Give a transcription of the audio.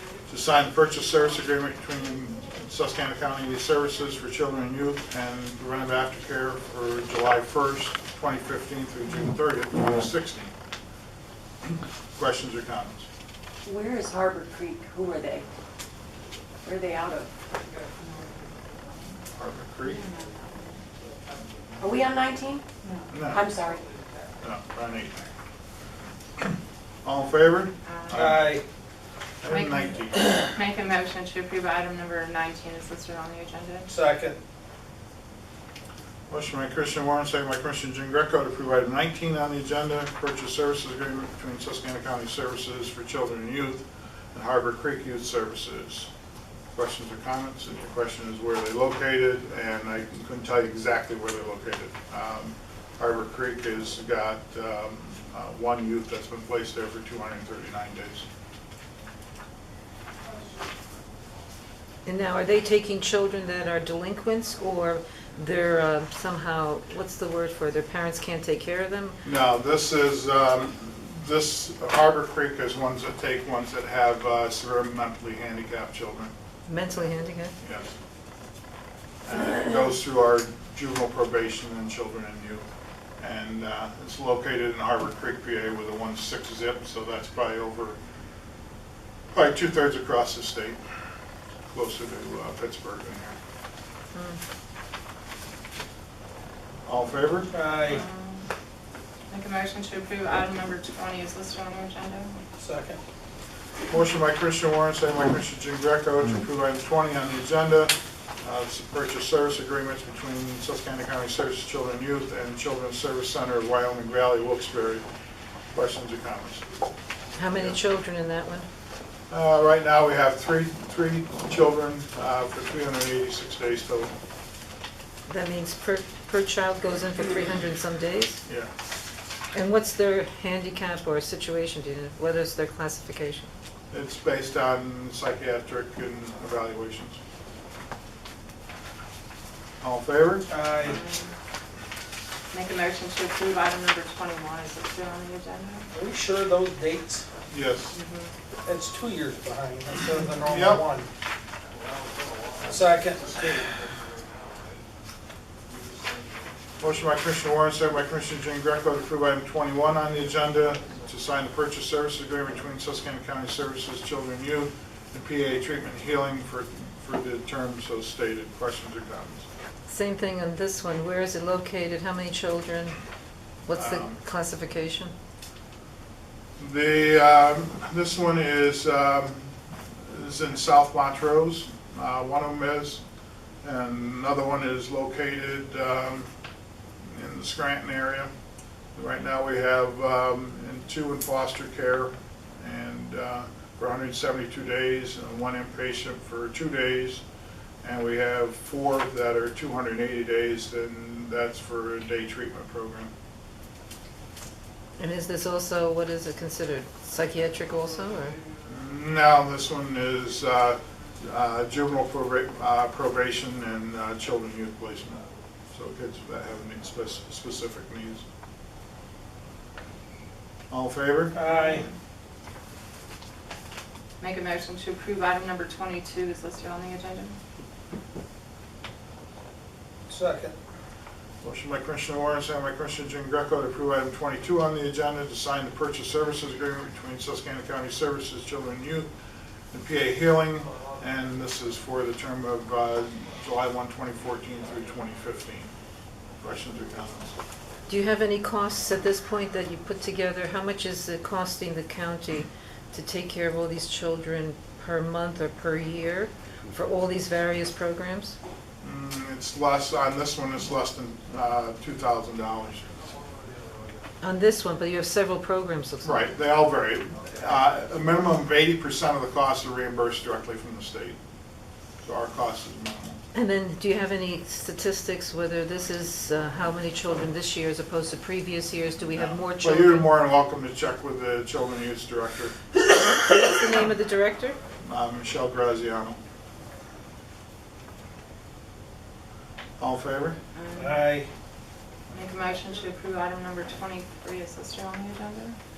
to sign the purchase service agreement between Susquehanna County Youth Services for Children and Youth and preventive aftercare for July 1st, 2015 through June 30th, 2016. Questions or comments? Where is Harbor Creek? Who are they? Where are they out of? Harbor Creek? Are we on 19? No. I'm sorry. No, Ron eight. All in favor? Aye. Item 19. Make a motion to approve item number 19 is listed on the agenda. Second. Motion by Christian Warren, second by Christian Jean Greco to approve item 19 on the agenda, purchase services agreement between Susquehanna County Services for Children and Youth and Harbor Creek Youth Services. Questions or comments? And the question is where are they located, and I couldn't tell you exactly where they're located. Um, Harbor Creek has got um, uh, one youth that's been placed there for 239 days. And now, are they taking children that are delinquents, or they're uh, somehow, what's the word for, it? their parents can't take care of them? No, this is, um, this Harbor Creek is ones that take ones that have uh, severe mentally handicapped children, Mentally handicapped? yes. And it goes through our juvenile probation and children and youth. And uh, it's located in Harbor Creek, PA with a one-six zip, so that's probably over, probably two-thirds across the state, closer to uh, Pittsburgh than here. All in favor? Aye. Make a motion to approve item number 20 is listed on the agenda. Second. Motion by Christian Warren, second by Christian Jean Greco to approve item 20 on the agenda, uh, it's the purchase service agreements between Susquehanna County Services Children and Youth and Children's Service Center of Wyoming Valley, Wilkes-Barre. Questions or comments? How many children in that one? Uh, Right now, we have three, three children uh, for 386 days total. That means per, per child goes in for 300 and some days? Yeah. And what's their handicap or situation, do you know? What is their classification? It's based on psychiatric and evaluations. All in favor? Aye. Make a motion to approve item number 21 is listed on the agenda. Are we sure those dates, Yes. it's two years behind instead of the Yep. normal one? Second. Motion by Commissioner Warren, second by Commissioner Jean Greco to approve item 21 on the agenda to sign the purchase service agreement between Susquehanna County Services Children and Youth and PA Treatment and Healing for, for the terms so stated. Questions or comments? Same thing on this one, where is it located, how many children? What's the Um, classification? The, um, this one is, um, is in South Montrose, uh, one of them is, and another one is located um, in the Scranton area. Right now, we have um, in two in foster care and uh, for 172 days, and one inpatient for two days, and we have four that are 280 days, and that's for a day treatment program. And is this also, what is it considered, psychiatric also, or? No, this one is uh, uh, juvenile proba- uh, probation and uh, children youth placement. So kids that have need- spec- specific needs. All in favor? Aye. Make a motion to approve item number 22 is listed on the agenda. Second. Motion by Commissioner Warren, second by Commissioner Jean Greco to approve item 22 on the agenda to sign the purchase services agreement between Susquehanna County Services, Children and Youth, and PA Healing, and this is for the term of uh, July 1, 2014 through 2015. Questions or comments? Do you have any costs at this point that you put together? How much is it costing the county to take care of all these children per month or per year for all these various programs? Mm, It's less, on this one, it's less than uh, $2,000. On this one, but you have several programs, looks like. Right, they all vary. Uh, A minimum of 80% of the costs are reimbursed directly from the state. So our cost is minimal. And then, do you have any statistics whether this is, uh, how many children this year as opposed to previous years? Do we have more But you're children? more than welcome to check with the Children and Youth Director, What's the name of the director? uh, Michelle Graziano. All in favor? Aye. Make a motion to approve item number 23 is listed on the agenda.